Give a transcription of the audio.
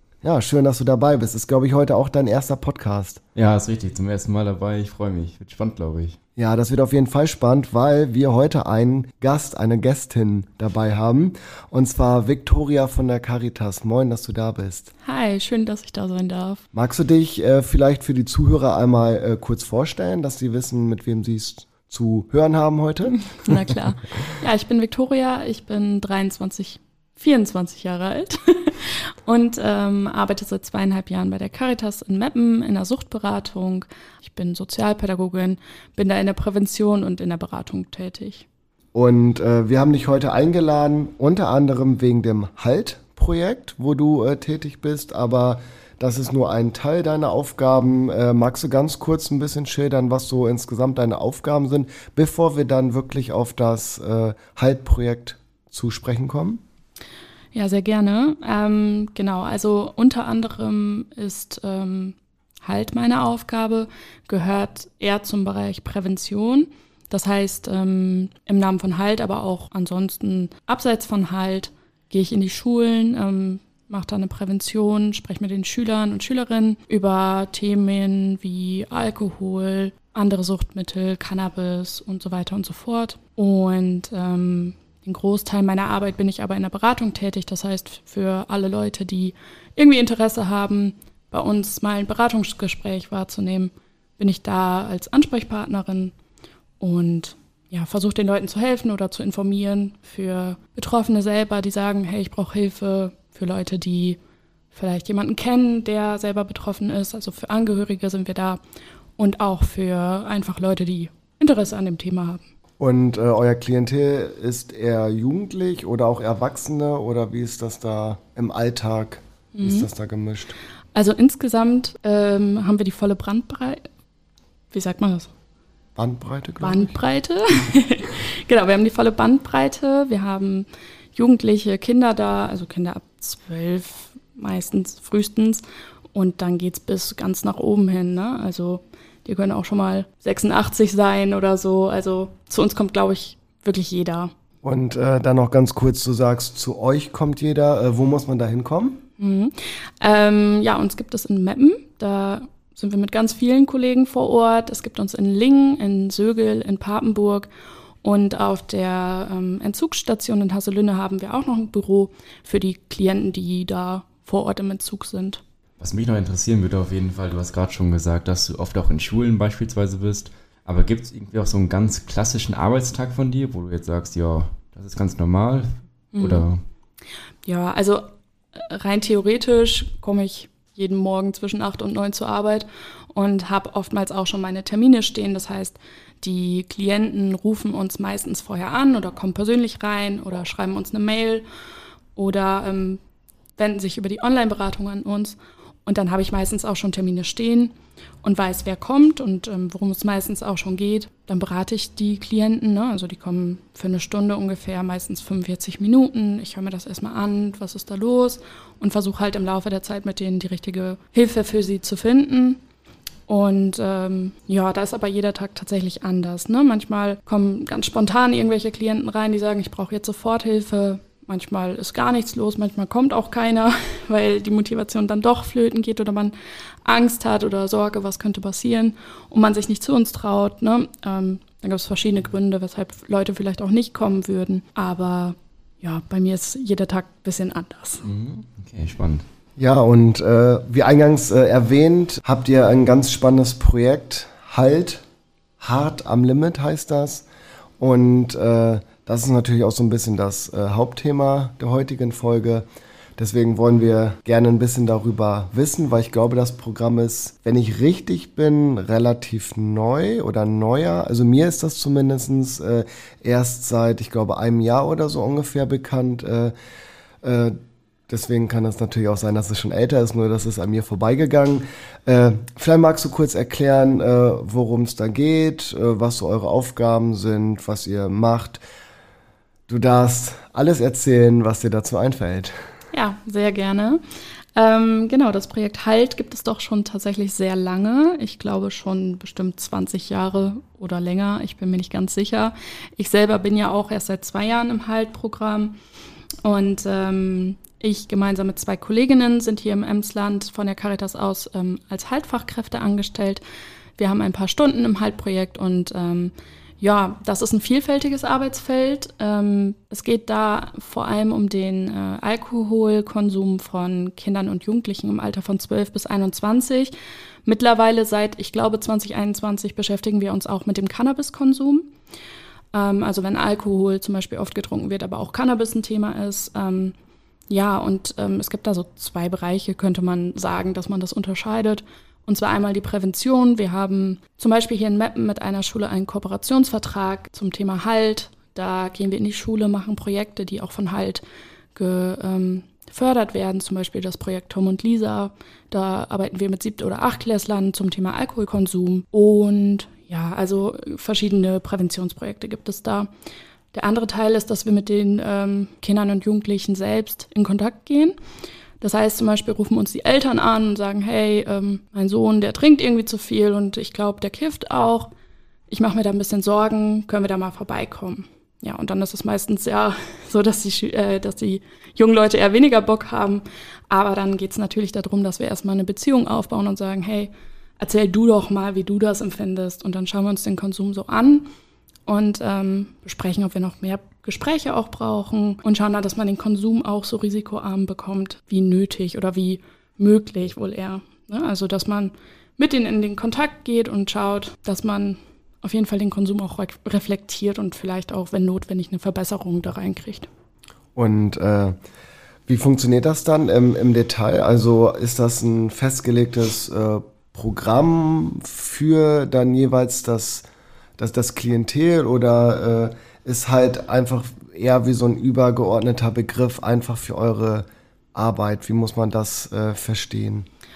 Ja, schön, dass du dabei bist. Ist, glaube ich, heute auch dein erster Podcast. Ja, ist richtig. Zum ersten Mal dabei. Ich freue mich. Wird spannend, glaube ich. Ja, das wird auf jeden Fall spannend, weil wir heute einen Gast, eine Gästin dabei haben. Und zwar Viktoria von der Caritas. Moin, dass du da bist. Hi, schön, dass ich da sein darf. Magst du dich äh, vielleicht für die Zuhörer einmal äh, kurz vorstellen, dass sie wissen, mit wem sie es zu hören haben heute? Na klar. Ja, ich bin Viktoria. Ich bin 23 24 Jahre alt und ähm, arbeite seit zweieinhalb Jahren bei der Caritas in Meppen in der Suchtberatung. Ich bin Sozialpädagogin, bin da in der Prävention und in der Beratung tätig. Und äh, wir haben dich heute eingeladen, unter anderem wegen dem Halt-Projekt, wo du äh, tätig bist, aber das ist nur ein Teil deiner Aufgaben. Äh, magst du ganz kurz ein bisschen schildern, was so insgesamt deine Aufgaben sind, bevor wir dann wirklich auf das äh, Halt-Projekt zu sprechen kommen? Ja, sehr gerne. Ähm, genau, also unter anderem ist ähm, halt meine Aufgabe, gehört eher zum Bereich Prävention. Das heißt, ähm, im Namen von Halt, aber auch ansonsten abseits von Halt, gehe ich in die Schulen, ähm, mache da eine Prävention, spreche mit den Schülern und Schülerinnen über Themen wie Alkohol, andere Suchtmittel, Cannabis und so weiter und so fort. Und ähm, den Großteil meiner Arbeit bin ich aber in der Beratung tätig. Das heißt, für alle Leute, die irgendwie Interesse haben, bei uns mal ein Beratungsgespräch wahrzunehmen, bin ich da als Ansprechpartnerin und ja, versuche den Leuten zu helfen oder zu informieren. Für Betroffene selber, die sagen, hey, ich brauche Hilfe. Für Leute, die vielleicht jemanden kennen, der selber betroffen ist. Also für Angehörige sind wir da. Und auch für einfach Leute, die Interesse an dem Thema haben. Und äh, euer Klientel ist eher jugendlich oder auch Erwachsene oder wie ist das da im Alltag? Wie mhm. ist das da gemischt? Also insgesamt ähm, haben wir die volle Brandbreite. Wie sagt man das? Bandbreite, glaube Bandbreite. genau, wir haben die volle Bandbreite. Wir haben jugendliche Kinder da, also Kinder ab zwölf meistens, frühestens. Und dann geht es bis ganz nach oben hin. Ne? Also die können auch schon mal 86 sein oder so. Also zu uns kommt, glaube ich, wirklich jeder. Und äh, dann noch ganz kurz, du sagst, zu euch kommt jeder. Äh, wo muss man da hinkommen? Mhm. Ähm, ja, uns gibt es in Meppen. Da sind wir mit ganz vielen Kollegen vor Ort. Es gibt uns in Lingen, in Sögel, in Papenburg. Und auf der ähm, Entzugsstation in Hasselünne haben wir auch noch ein Büro für die Klienten, die da vor Ort im Entzug sind. Was mich noch interessieren würde auf jeden Fall, du hast gerade schon gesagt, dass du oft auch in Schulen beispielsweise bist, aber gibt es irgendwie auch so einen ganz klassischen Arbeitstag von dir, wo du jetzt sagst, ja, das ist ganz normal mhm. oder? Ja, also äh, rein theoretisch komme ich jeden Morgen zwischen acht und neun zur Arbeit und habe oftmals auch schon meine Termine stehen. Das heißt, die Klienten rufen uns meistens vorher an oder kommen persönlich rein oder schreiben uns eine Mail oder ähm, wenden sich über die Online-Beratung an uns. Und dann habe ich meistens auch schon Termine stehen und weiß, wer kommt und ähm, worum es meistens auch schon geht. Dann berate ich die Klienten, ne? also die kommen für eine Stunde ungefähr, meistens 45 Minuten. Ich höre mir das erstmal an, was ist da los und versuche halt im Laufe der Zeit mit denen die richtige Hilfe für sie zu finden. Und ähm, ja, da ist aber jeder Tag tatsächlich anders. Ne? Manchmal kommen ganz spontan irgendwelche Klienten rein, die sagen, ich brauche jetzt sofort Hilfe. Manchmal ist gar nichts los, manchmal kommt auch keiner, weil die Motivation dann doch flöten geht oder man Angst hat oder Sorge, was könnte passieren und man sich nicht zu uns traut. Ne? Ähm, da gibt es verschiedene Gründe, weshalb Leute vielleicht auch nicht kommen würden. Aber ja, bei mir ist jeder Tag ein bisschen anders. Mhm. Okay, spannend. Ja, und äh, wie eingangs äh, erwähnt, habt ihr ein ganz spannendes Projekt. Halt, hart am Limit heißt das. Und äh, das ist natürlich auch so ein bisschen das äh, Hauptthema der heutigen Folge. Deswegen wollen wir gerne ein bisschen darüber wissen, weil ich glaube, das Programm ist, wenn ich richtig bin, relativ neu oder neuer. Also mir ist das zumindest äh, erst seit, ich glaube, einem Jahr oder so ungefähr bekannt. Äh, äh, deswegen kann es natürlich auch sein, dass es schon älter ist, nur das ist an mir vorbeigegangen. Äh, vielleicht magst du kurz erklären, äh, worum es da geht, äh, was so eure Aufgaben sind, was ihr macht. Du darfst alles erzählen, was dir dazu einfällt. Ja, sehr gerne. Ähm, genau, das Projekt Halt gibt es doch schon tatsächlich sehr lange. Ich glaube schon bestimmt 20 Jahre oder länger. Ich bin mir nicht ganz sicher. Ich selber bin ja auch erst seit zwei Jahren im Halt-Programm. Und ähm, ich gemeinsam mit zwei Kolleginnen sind hier im Emsland von der Caritas aus ähm, als Haltfachkräfte angestellt. Wir haben ein paar Stunden im Haltprojekt und ähm, ja, das ist ein vielfältiges Arbeitsfeld. Ähm, es geht da vor allem um den äh, Alkoholkonsum von Kindern und Jugendlichen im Alter von 12 bis 21. Mittlerweile seit, ich glaube, 2021 beschäftigen wir uns auch mit dem Cannabiskonsum. Ähm, also wenn Alkohol zum Beispiel oft getrunken wird, aber auch Cannabis ein Thema ist. Ähm, ja, und ähm, es gibt da so zwei Bereiche, könnte man sagen, dass man das unterscheidet. Und zwar einmal die Prävention. Wir haben zum Beispiel hier in Meppen mit einer Schule einen Kooperationsvertrag zum Thema Halt. Da gehen wir in die Schule, machen Projekte, die auch von Halt gefördert werden. Zum Beispiel das Projekt Tom und Lisa. Da arbeiten wir mit siebten oder achtklässlern zum Thema Alkoholkonsum. Und ja, also verschiedene Präventionsprojekte gibt es da. Der andere Teil ist, dass wir mit den ähm, Kindern und Jugendlichen selbst in Kontakt gehen. Das heißt zum Beispiel rufen uns die Eltern an und sagen, hey, ähm, mein Sohn, der trinkt irgendwie zu viel und ich glaube, der kifft auch. Ich mache mir da ein bisschen Sorgen, können wir da mal vorbeikommen? Ja, und dann ist es meistens ja so, dass die, äh, dass die jungen Leute eher weniger Bock haben. Aber dann geht es natürlich darum, dass wir erstmal eine Beziehung aufbauen und sagen, hey, erzähl du doch mal, wie du das empfindest. Und dann schauen wir uns den Konsum so an und ähm, besprechen, ob wir noch mehr Gespräche auch brauchen und schauen dann, dass man den Konsum auch so risikoarm bekommt, wie nötig oder wie möglich wohl eher. Ne? Also, dass man mit denen in den Kontakt geht und schaut, dass man auf jeden Fall den Konsum auch re reflektiert und vielleicht auch, wenn notwendig, eine Verbesserung da reinkriegt. Und äh, wie funktioniert das dann im, im, Detail? Also ist das ein festgelegtes äh, Programm für dann jeweils das, das, das Klientel oder äh, ist halt einfach eher wie so ein übergeordneter Begriff einfach für eure Arbeit. Wie muss man das äh, verstehen?